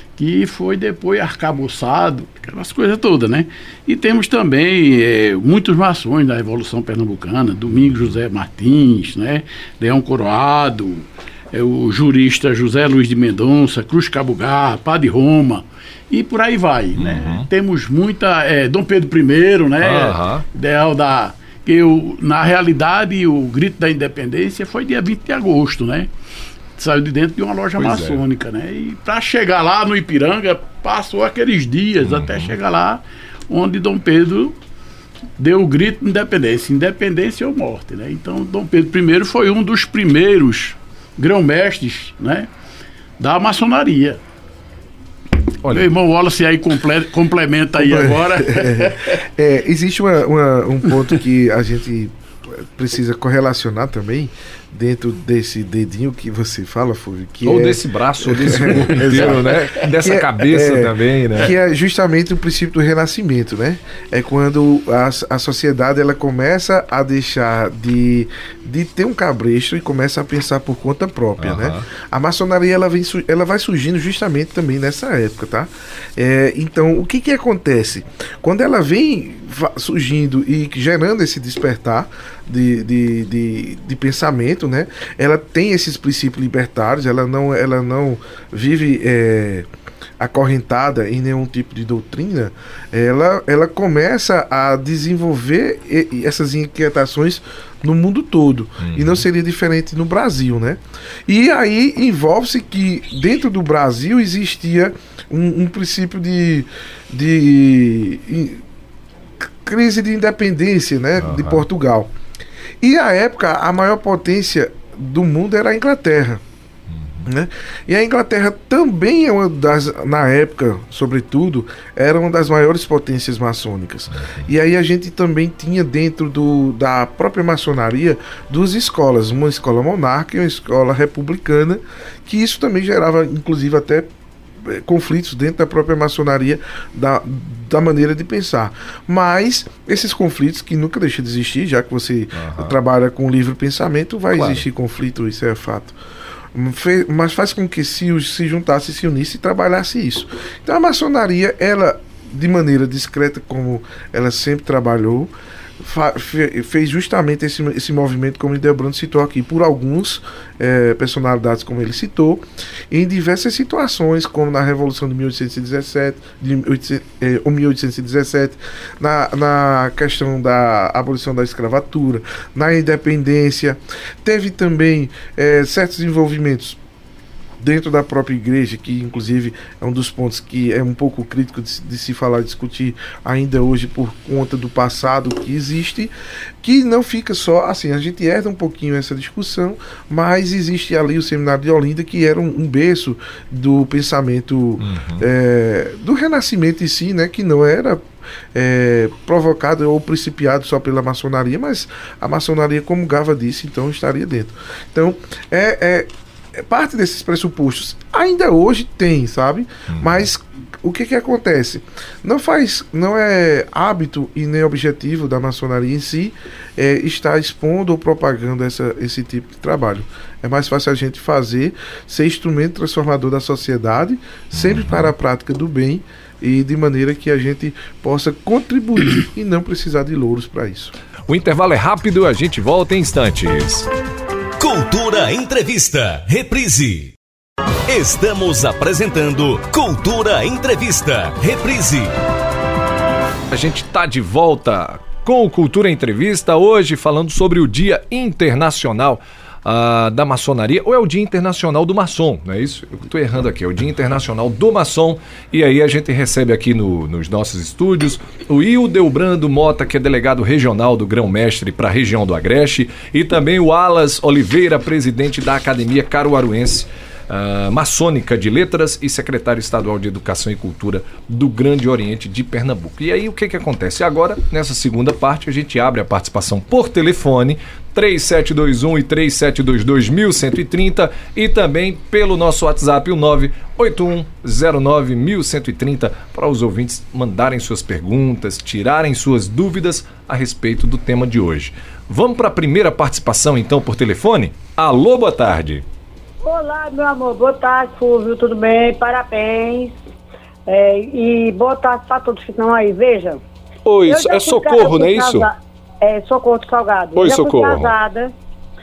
Que foi depois arcabuçado, aquelas coisas todas, né? E temos também é, muitos maçons da Revolução Pernambucana, Domingos José Martins, né? Leão Coroado, é, o jurista José Luiz de Mendonça, Cruz Cabugá, Padre Roma, e por aí vai, né? uhum. Temos muita. É, Dom Pedro I, né? Uhum. Ideal da. Que eu, na realidade, o grito da independência foi dia 20 de agosto, né? Saiu de dentro de uma loja pois é. maçônica, é. né? E para chegar lá no Ipiranga, passou aqueles dias uhum. até chegar lá, onde Dom Pedro deu o grito de independência, independência ou morte, né? Então, Dom Pedro I foi um dos primeiros grão-mestres, né? Da maçonaria. Olha, Meu irmão Wallace aí comple complementa aí agora. É, é, existe uma, uma, um ponto que a gente precisa correlacionar também dentro desse dedinho que você fala, Fulvio. Que ou é... desse braço, ou desse corpo inteiro, né? Dessa é, cabeça é, também, né? Que é justamente o princípio do renascimento, né? É quando a, a sociedade ela começa a deixar de, de ter um cabresto e começa a pensar por conta própria, né? A maçonaria ela, vem, ela vai surgindo justamente também nessa época, tá? É, então, o que que acontece? Quando ela vem surgindo e gerando esse despertar de, de, de, de pensamento, né? Ela tem esses princípios libertários, ela não, ela não vive é, acorrentada em nenhum tipo de doutrina. Ela, ela começa a desenvolver essas inquietações no mundo todo. Uhum. E não uhum. seria diferente no Brasil, né? E aí envolve-se que dentro do Brasil existia um, um princípio de, de, de, crise de independência, né? Uhum. De Portugal. E a época, a maior potência do mundo era a Inglaterra. Uhum. Né? E a Inglaterra também é uma das, na época, sobretudo, era uma das maiores potências maçônicas. Uhum. E aí a gente também tinha dentro do, da própria maçonaria duas escolas, uma escola monárquica e uma escola republicana, que isso também gerava, inclusive, até conflitos dentro da própria maçonaria da, da maneira de pensar. Mas esses conflitos que nunca deixam de existir, já que você uhum. trabalha com livre pensamento, vai claro. existir conflito, isso é fato mas faz com que se, se juntasse, se unisse e trabalhasse isso. Então a maçonaria, ela, de maneira discreta, como ela sempre trabalhou, fez justamente esse, esse movimento, como o Debrando citou aqui, por alguns é, personalidades, como ele citou, em diversas situações, como na Revolução de 1817, de 1817 é, na, na questão da abolição da escravatura, na independência. Teve também é, certos envolvimentos dentro da própria igreja, que inclusive é um dos pontos que é um pouco crítico de, de, se falar, discutir ainda hoje por conta do passado que existe, que não fica só assim, a gente herda um pouquinho essa discussão, mas existe ali o seminário de Olinda que era um, um berço do pensamento uhum. é, do renascimento em si, né, que não era é, provocado ou principiado só pela maçonaria, mas a maçonaria, como Gava disse, então estaria dentro. Então, é, é é, parte desses pressupostos ainda hoje tem, sabe? Uhum. Mas o que que acontece? Não faz, não é hábito e nem objetivo da maçonaria em si é, estar expondo ou propagando essa, esse tipo de trabalho. É mais fácil a gente fazer, ser instrumento transformador da sociedade, sempre uhum. para a prática do bem e de maneira que a gente possa contribuir e não precisar de louros para isso. O intervalo é rápido, a gente volta em instantes. Cultura Entrevista, reprise. Estamos apresentando Cultura Entrevista, reprise. A gente está de volta com o Cultura Entrevista hoje falando sobre o Dia Internacional da maçonaria, ou é o Dia Internacional do Maçom, não é isso? Eu estou errando aqui, é o Dia Internacional do Maçom, e aí a gente recebe aqui no, nos nossos estúdios o Hildebrando Mota, que é delegado regional do Grão-Mestre para a região do Agreste, e também o Alas Oliveira, presidente da Academia Caruaruense uh, maçônica de letras e secretário estadual de Educação e Cultura do Grande Oriente de Pernambuco. E aí o que, que acontece? Agora, nessa segunda parte, a gente abre a participação por telefone 3721 e 3722 1130 e também pelo nosso WhatsApp, o 98109 1130, para os ouvintes mandarem suas perguntas, tirarem suas dúvidas a respeito do tema de hoje. Vamos para a primeira participação então por telefone? Alô, boa tarde. Olá, meu amor. Boa tarde, Fulvio. Tudo bem? Parabéns. É, e boa tarde para todos que estão aí. Veja. Oi, é socorro, não é isso? É, socorro salgado. Oi, socorro. Fui casada.